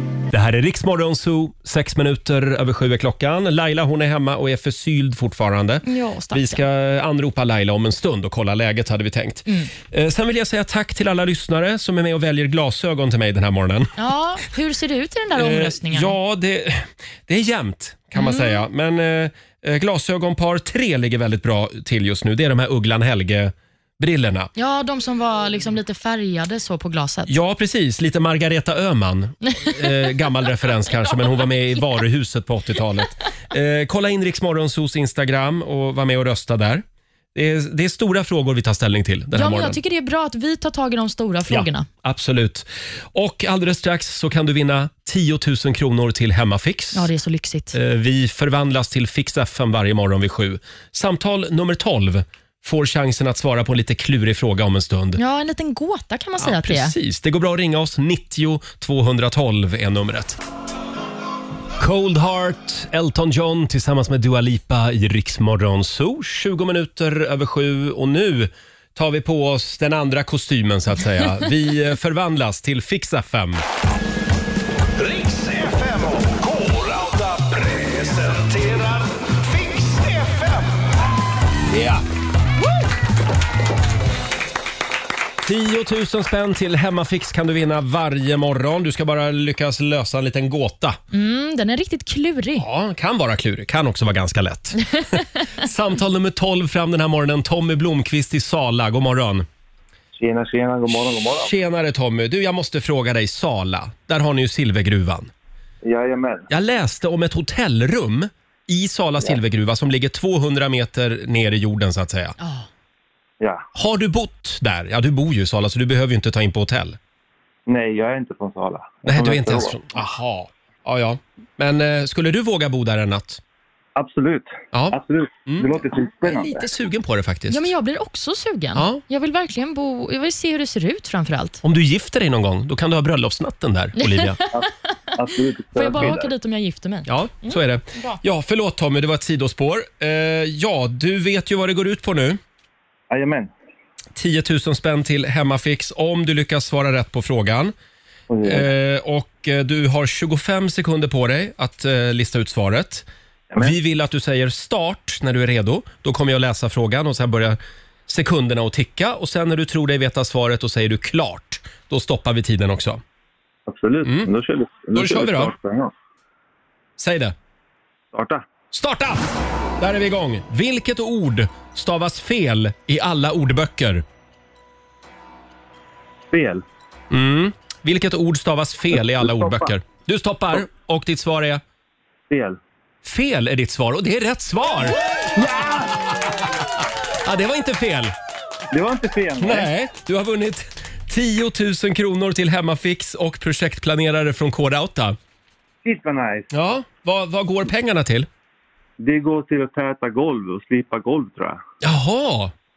Det här är Riksmorgon Zoo. Sex minuter över sju är klockan. Laila hon är hemma och är förkyld fortfarande. Ja, stackarn. vi ska anropa Laila om en stund och kolla läget hade vi tänkt. Mm. Eh, Sen vill jag säga tack till alla lyssnare som är med och väljer glasögon till mig den här morgonen. Ja, hur ser det ut i den där Eh, omröstningen? Ja, det, det är jämnt kan Mm. man säga. Men eh, eh, glasögonpar tre ligger väldigt bra till just nu. Det är de här Ugglan Helge-brillorna. Ja, de som var liksom lite färgade så på glaset. Ja, precis. Lite Margareta Öhman. Eh, gammal referens kanske, men hon var med i Varuhuset på 80-talet. Eh, kolla in Rix Morgonzos Instagram och var med och rösta där. Det är, det är stora frågor vi tar ställning till den här Ja, men morgonen. jag tycker det är bra att vi tar tag i de stora frågorna. Ja, absolut. Och alldeles strax så kan du vinna 10 000 kronor till Hemmafix. Ja, det är så lyxigt. Eh, Vi förvandlas till Fix FM varje morgon vid sju. Samtal nummer 12 får chansen att svara på en lite klurig fråga om en stund. Ja, en liten gåta kan man säga att det är. Precis. Det går bra att ringa oss. 90 212 är numret. Cold Heart, Elton John tillsammans med Dua Lipa i Riksmorgon Zoo. 20 minuter över sju och nu tar vi på oss den andra kostymen så att säga. Vi eh, förvandlas till Fix FM. Riks FM och K-Rauta presenterar Fix FM. Ja. 10 000 spänn till Hemmafix kan du vinna varje morgon. Du ska bara lyckas lösa en liten gåta. Mm, den är riktigt klurig. Ja, kan vara klurig, kan också vara ganska lätt. Samtal nummer 12 fram den här morgonen. Tommy Blomqvist i Sala, god morgon. Tjena, tjena, god morgon, god morgon. Tjenare Tommy. Du, jag måste fråga dig, Sala, där har ni ju silvergruvan. Jajamän. Jag läste om ett hotellrum i Sala silvergruva som ligger 200 meter ner i jorden så att säga. Ja. Har du bott där? Ja, du bor ju i Sala så du behöver ju inte ta in på hotell. Nej, jag är inte från Sala. Jag Nej, kommer du är inte ens från... efteråt. Aha. Ja, ja. Men eh, skulle du våga bo där en natt? Absolut. Ja. Absolut. Det låter skitspännande. Jag är lite sugen på det faktiskt. Ja, men jag blir också sugen. Ja. Jag vill verkligen bo... Jag vill se hur det ser ut framför allt. Om du gifter dig någon gång, då kan du ha bröllopsnatten där, Olivia. Absolut. Får jag bara åka dit om jag gifter mig? Ja, så är det. Bra. Ja, förlåt Tommy, det var ett sidospår. Eh, ja, du vet ju vad det går ut på nu. Jajamän. 10 000 spänn till Hemmafix om du lyckas svara rätt på frågan. Eh, och eh, du har 25 sekunder på dig att eh, lista ut svaret. Vi vill att du säger start när du är redo. Då kommer jag läsa frågan och sen börjar sekunderna att ticka. Och sen när du tror dig veta svaret, då säger du klart. Då stoppar vi tiden också. Absolut. Men Då kör vi. Mm. Då kör vi då. snart på en gång. Säg det. Starta. Starta! Där är vi igång. Vilket ord stavas fel i alla ordböcker? Fel. Mm. Vilket ord stavas fel i alla Du stoppar. ordböcker? Du stoppar och ditt svar är? Fel. Fel är ditt svar och det är rätt svar! Ja, det var inte fel. Det var inte fel. Nej, du har vunnit 10 000 kronor till Hemmafix och projektplanerare från Kodauta. Shit vad nice. Ja, vad, vad går pengarna till? Det går till att täta golv och slipa golv tror jag. Jaha!